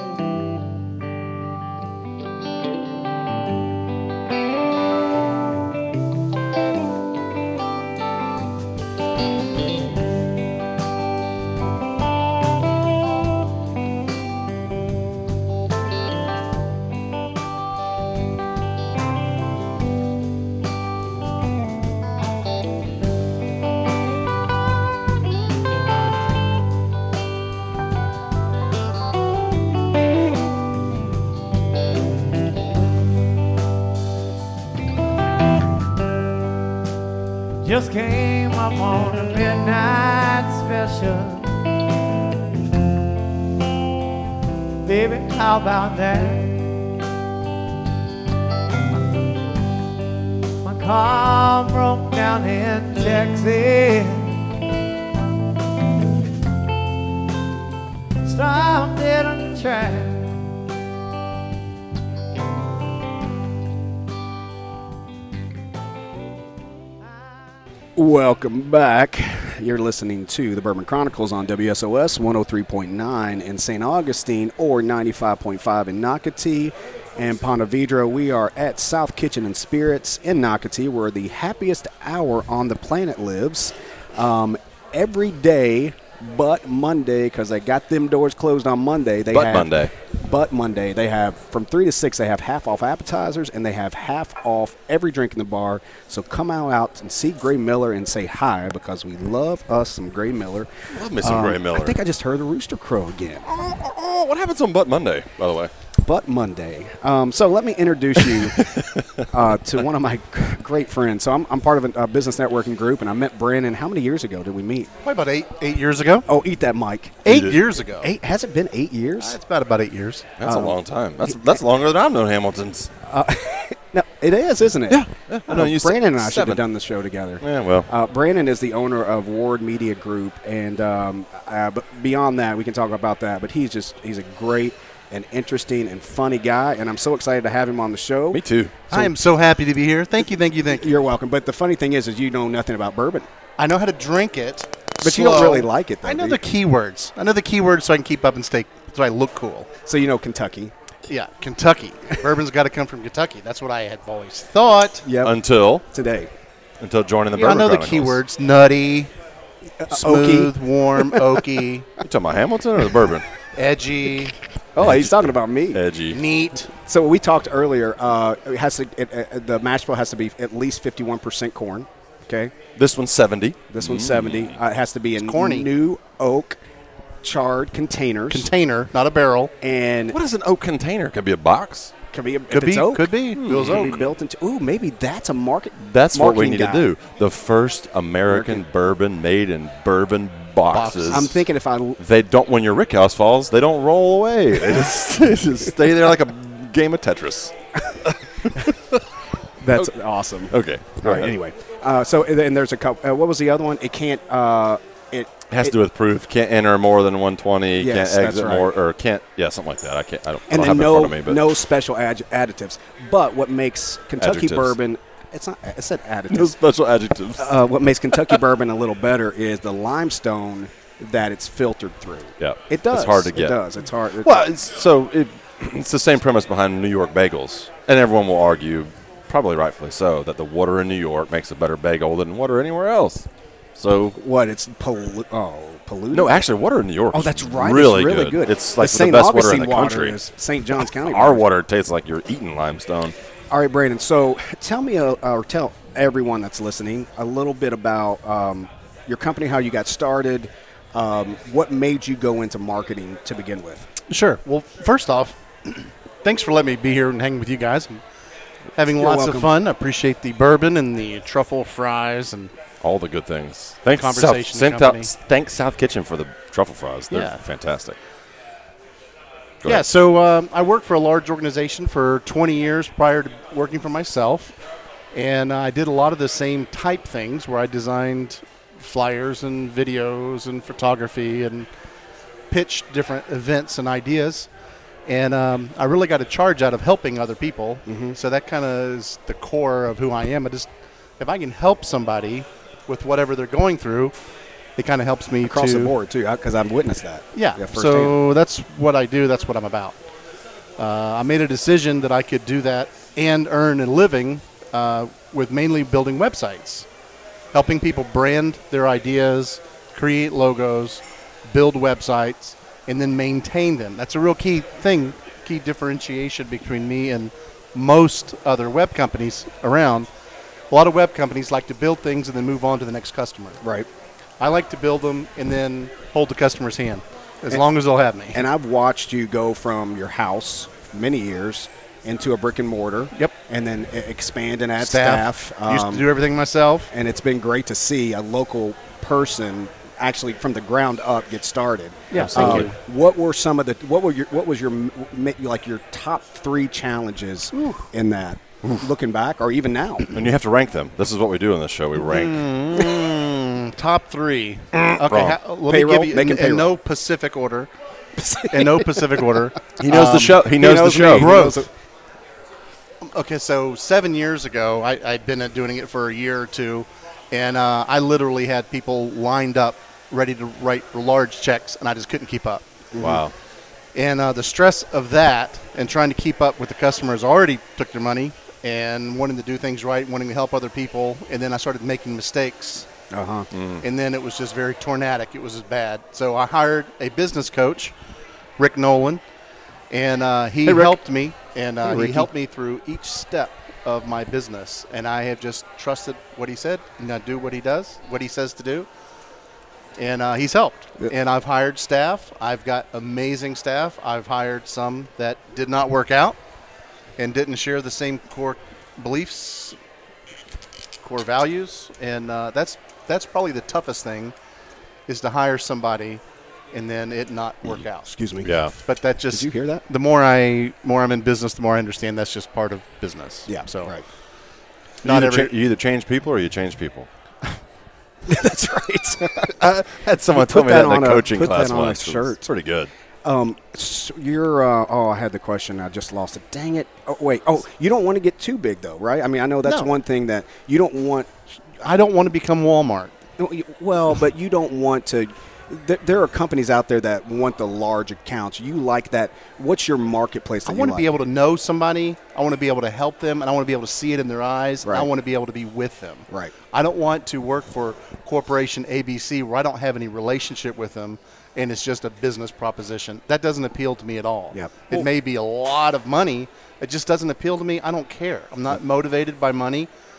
Just came up on a midnight special. Baby, how about that? My car broke down in Texas. Stopped it on the track. Welcome back. You're listening to the Bourbon Chronicles on WSOS 103.9 in St. Augustine or 95.5 in Nocatee and Ponte Vedra. We are at South Kitchen and Spirits in Nocatee, where the happiest hour on the planet lives. Um, every day but Monday, because they got them doors closed on Monday. They But have- Monday. but Monday, they have from 3 to 6, they have half off appetizers and they have half off every drink in the bar. So come on out and see Gray Miller and say hi because we love us some Gray Miller. Love me some Um, Gray Miller. I think I just heard the rooster crow again. Oh, oh, oh, what happens on Butt Monday? By the way, But Monday. Um, so let me introduce you uh, to one of my great friends. So I'm, I'm part of a, a business networking group and I met Brandon. How many years ago did we meet? Probably about eight eight years ago. Oh, eat that mic. Eight years ago. Eight, has it been eight Uh, years? It's about about eight years. that's a long time. That's that's longer than I've known Hamilton's. No, it is, isn't it? Yeah. I know, you said Brandon and I should seven. have done the show together. Yeah, well, Uh, Brandon is the owner of Ward Media Group, and um, uh, but beyond that, we can talk about that. But he's just he's a great and interesting and funny guy, and I'm so excited to have him on the show. me too. I am so happy to be here. Thank you, thank you, thank you. You're welcome. But the funny thing is, is you know nothing about bourbon. I know how to drink it, But you don't slow. really like it, though, I know do the keywords. I know the keywords, so I can keep up and stay, so I look cool. So you know Kentucky. Yeah, Kentucky. Bourbon's got to come from Kentucky. That's what I had always thought. Yep. Until today. until joining the Yeah, I Bourbon know the Chronicles. keywords: nutty, Uh, Oaky. smooth, warm, oaky, You talking about Hamilton or the bourbon? edgy, Oh, he's talking about me. Edgy. neat. So we talked earlier. Uh, it has to it, uh, the mash bill has to be at least 51% corn. Okay. This one's seventy. This one's 70. Mm. Uh, it has to be in corny. new oak charred containers. Container, not a barrel. and What is an oak container? Could be a box. Could be. Could be, could be. Feels Could oak. be built into. Ooh, maybe that's a market. That's what we Hmm. marketing need guy. to do. The first American bourbon made in bourbon boxes. I'm thinking if I. they don't. When your rickhouse falls, they don't roll away. They just, they just stay there like a game of Tetris. That's awesome. Okay. All right. Anyway, uh, so and then there's a couple. Uh, what was the other one? It can't. Uh, it It has to do with proof. Can't enter more than 120. Yes, can't that's exit right. more, or can't. Yeah, something like that. I can't. I don't, I and then don't have it no in front of me. But no special adj- additives. But what makes Kentucky Adjectives. bourbon? It's not. I said additives. no special adjectives. Uh, what makes Kentucky bourbon a little better is the limestone that it's filtered through. Yeah. it does. It's hard to It get. does. It's hard. well, it's, so it, it's the same premise behind New York bagels, and everyone will argue, probably rightfully so, that the water in New York makes a better bagel than water anywhere else. So what? It's pollu- oh polluted. no, actually, water in New York. Oh, is that's right. Really, it's really good. It's like the, St. best water in Augustine the country. is St. John's County. Our water tastes like you're eating limestone. All right, Brandon. So tell me, uh, or tell everyone that's listening, a little bit about um, your company, how you got started, um, what made you go into marketing to begin with. Sure. Well, first off, thanks for letting me be here and hang with you guys. I'm having You're lots welcome. of fun. I appreciate the bourbon and the truffle fries and All the good things. Thanks, South, Conversation thank company. South, thanks South Kitchen for the truffle fries. They're Yeah. fantastic. Go yeah. ahead. So um, I worked for a large organization for 20 years prior to working for myself, and I did a lot of the same type things where I designed flyers and videos and photography and pitched different events and ideas. And um, I really got a charge out of helping other people. Mm-hmm. So that kind of is the core of who I am. I just, if I can help somebody with whatever they're going through, it kind of helps me across to the board too, because I've witnessed that. yeah. firsthand. so that's what I do. That's what I'm about. Uh, I made a decision that I could do that and earn a living uh, with mainly building websites, helping people brand their ideas, create logos, build websites, and then maintain them. That's a real key thing, key differentiation between me and most other web companies around. A lot of web companies like to build things and then move on to the next customer. right. I like to build them and then hold the customer's hand as long as they'll have me. And I've watched you go from your house many years into a brick and mortar. Yep. And then e- expand and add staff, staff. used um, to do everything myself. and it's been great to see a local person actually from the ground up get started. Yeah, thank Uh, you. What were some of the what were your what was your m- m- like your top three challenges in that? Looking back, or even now, and you have to rank them. This is what we do on this show. We rank. Mm, Top three. okay, Mm. Wrong. ha- Payroll, let me give you making in, in payroll. no Pacific order. in no Pacific order. Um, He knows the show. He knows, knows the show. me. He knows Growth. Okay, so seven years ago, I, I'd been at doing it for a year or two, and uh, I literally had people lined up ready to write large checks, and I just couldn't keep up. Wow. And uh, the stress of that and trying to keep up with the customers already took their money and wanting to do things right, wanting to help other people. And then I started making mistakes. uh huh. And then it was just very tornadic. It was as bad. So I hired a business coach, Rick Nolan, and uh, he Rick. helped me. And uh, he Ricky. helped me through each step of my business. And I have just trusted what he said and I do what he does, what he says to do. And uh, he's helped. Yeah. And I've hired staff. I've got amazing staff. I've hired some that did not work out and didn't share the same core beliefs, core values, and uh, that's that's probably the toughest thing is to hire somebody and then it not work out. Excuse me. Yeah. But that just Mm-hmm. Did you hear that? the more I more I'm in business, the more I understand that's just part of business. Yeah. So right. not you either, every cha- you either change people or you change people. That's right. Had someone Put told me that that in on a a- coaching put that class on a once. It's shirt. pretty good. Um, so you're. Uh, oh, I had the question. I just lost it. Dang it. Oh, wait. Oh, you don't want to get too big, though, right? I mean, I know that's No. one thing that you don't want. oh, I don't want to become Walmart. Well, but you don't want to. There, there are companies out there that want the large accounts. You like that. What's your marketplace? That I you want to be like? able to know somebody. I want to be able to help them, and I want to be able to see it in their eyes. and I Right. want to be able to be with them. Right. I don't want to work for corporation ABC where I don't have any relationship with them, and it's just a business proposition. That doesn't appeal to me at all. Yep. It may be a lot of money. It just doesn't appeal to me. I don't care. I'm not motivated by money.